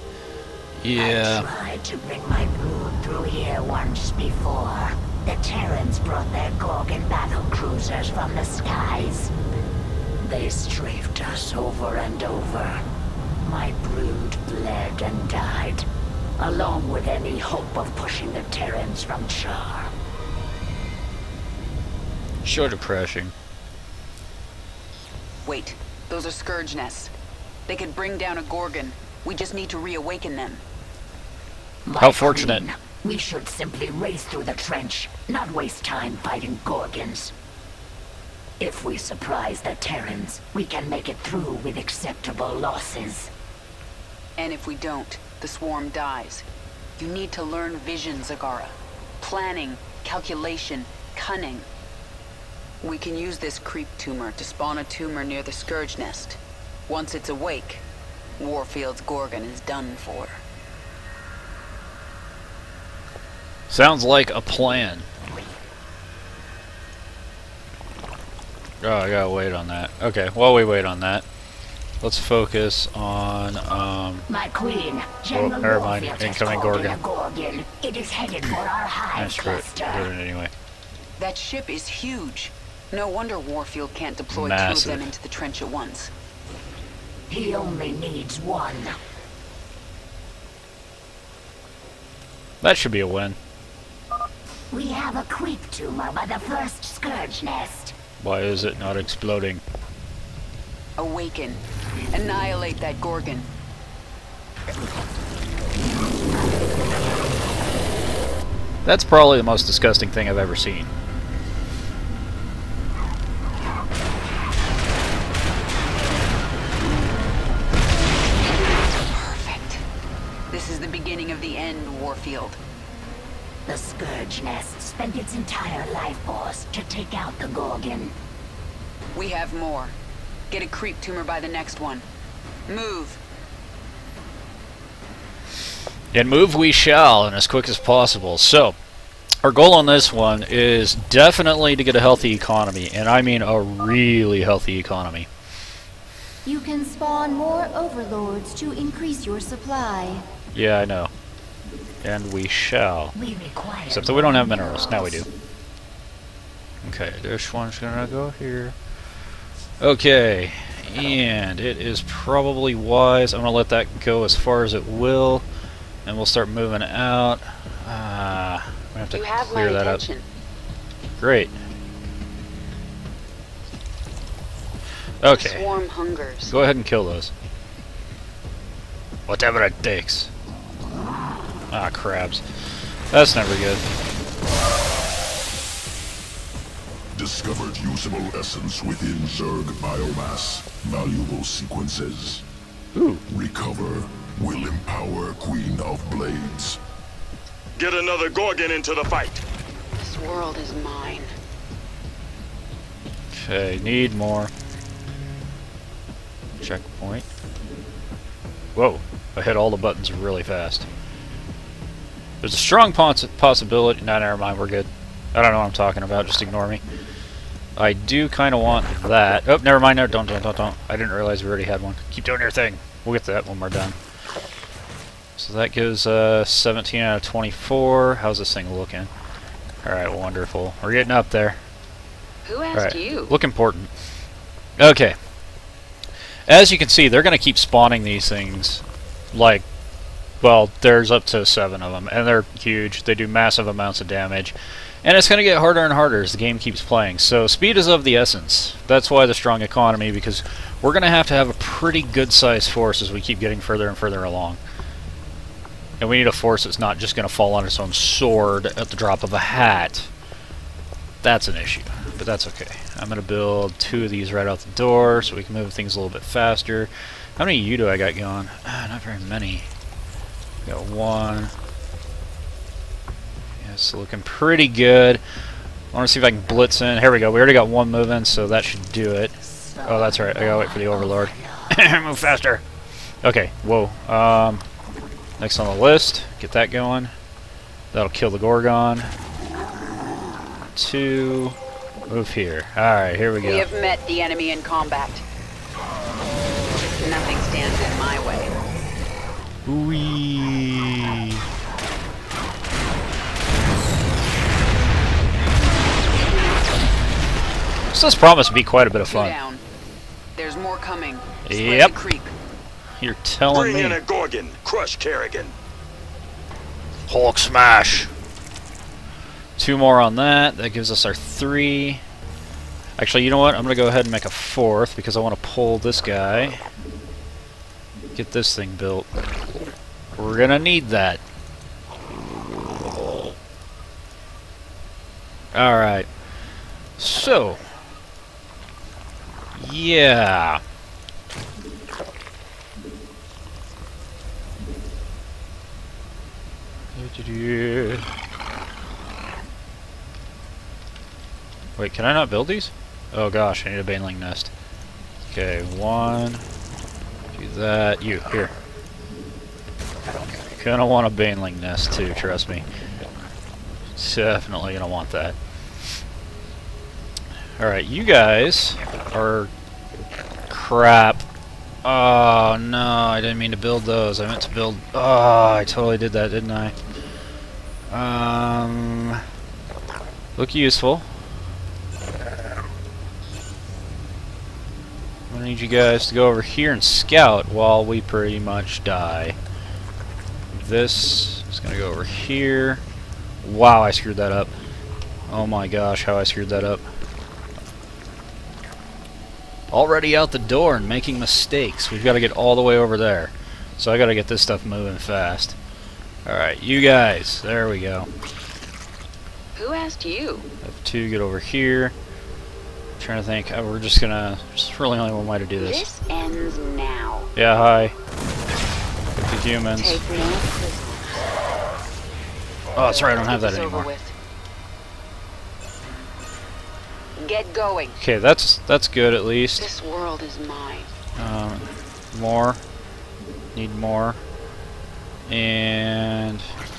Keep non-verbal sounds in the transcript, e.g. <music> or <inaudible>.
yeah. I tried to bring my brood through here once before. The Terrans brought their Gorgon battle cruisers from the skies. They strafed us over and over. My brood bled and died, along with any hope of pushing the Terrans from Char. So depressing. Wait, those are Scourge nests. They could bring down a Gorgon. We just need to reawaken them. My How fortunate. queen, We should simply race through the trench, not waste time fighting Gorgons. If we surprise the Terrans, we can make it through with acceptable losses. And if we don't, the swarm dies. You need to learn vision, Zagara. Planning, calculation, cunning. We can use this creep tumor to spawn a tumor near the Scourge nest. Once it's awake, Warfield's Gorgon is done for. Sounds like a plan. Oh, I gotta wait on that. Okay, while we wait on that, let's focus on, um, My queen, General never mind. Incoming Gorgon. Gorgon. It is headed for our hive that's true. cluster. Doing it anyway. That ship is huge. No wonder Warfield can't deploy Massive. two of them into the trench at once. He only needs one. That should be a win. We have a creep tumor by the first scourge nest. Why is it not exploding? Awaken. Annihilate that Gorgon. That's probably the most disgusting thing I've ever seen. Nest spent its entire life force to take out the Gorgon. We have more. Get a creep tumor by the next one. Move. And move we shall, and as quick as possible. So, our goal on this one is definitely to get a healthy economy, and I mean a really healthy economy. You can spawn more overlords to increase your supply. Yeah, I know. And we shall. We Except that we don't have minerals. Now we do. Okay, this one's gonna go here. Okay, and it is probably wise. I'm gonna let that go as far as it will, and we'll start moving out. Uh, we have to You have clear that up. Great. Okay, Swarm hungers. go ahead and kill those. Whatever it takes. Ah, crabs. That's never good. Discovered usable essence within Zerg biomass. Valuable sequences. Ooh. Recover will empower Queen of Blades. Get another Gorgon into the fight. This world is mine. Okay, need more. Checkpoint. Whoa, I hit all the buttons really fast. There's a strong poss possibility. No, never mind, we're good. I don't know what I'm talking about, just ignore me. I do kind of want that. Oh, never mind, no, don't, don't, don't, don't. I didn't realize we already had one. Keep doing your thing. We'll get that when we're done. So that gives uh, 17 out of 24. How's this thing looking? Alright, wonderful. We're getting up there. Who asked Right. you? Look important. Okay. As you can see, they're going to keep spawning these things. Like, well, there's up to seven of them, and they're huge. They do massive amounts of damage. And it's going to get harder and harder as the game keeps playing. So speed is of the essence. That's why the strong economy, because we're going to have to have a pretty good-sized force as we keep getting further and further along. And we need a force that's not just going to fall on its own sword at the drop of a hat. That's an issue, but that's okay. I'm going to build two of these right out the door so we can move things a little bit faster. How many U do I got going? Ah, not very many. Got one. Yeah, it's looking pretty good. I want to see if I can blitz in. Here we go. We already got one moving, so that should do it. Oh, that's right. I gotta wait for the Overlord. <laughs> Move faster. Okay. Whoa. Um, next on the list. Get that going. That'll kill the Gorgon. Two. Move here. Alright, here we go. We have met the enemy in combat. Nothing stands in my way. Whee. This does promise to be quite a bit of fun. down. There's more coming. Spread Yep. the creep. You're telling Bring in me. a Gorgon. Crush Kerrigan. Hulk smash. Two more on that. That gives us our three. Actually, you know what? I'm going to go ahead and make a fourth because I want to pull this guy. Get this thing built. We're going to need that. Alright. So. Yeah. Wait, can I not build these? Oh gosh, I need a baneling nest. Okay, one, Do that. You, here. Gonna want a Baneling nest too, trust me. Definitely gonna want that. Alright, you guys are... Crap. Oh, no, I didn't mean to build those. I meant to build... Oh, I totally did that, didn't I? Um... Look useful. I need you guys to go over here and scout while we pretty much die. This is gonna go over here. Wow, I screwed that up. Oh my gosh, how I screwed that up. Already out the door and making mistakes. We've got to get all the way over there. So I got to get this stuff moving fast. Alright, you guys. There we go. Who asked you? Have two get over here. trying to think. Uh, we're just gonna. There's really only one way to do this. This ends now. Yeah, hi. The humans. Oh, sorry, I don't have that anymore. with. Get going. Okay, that's that's good at least. This world is mine. Um, more. Need more. And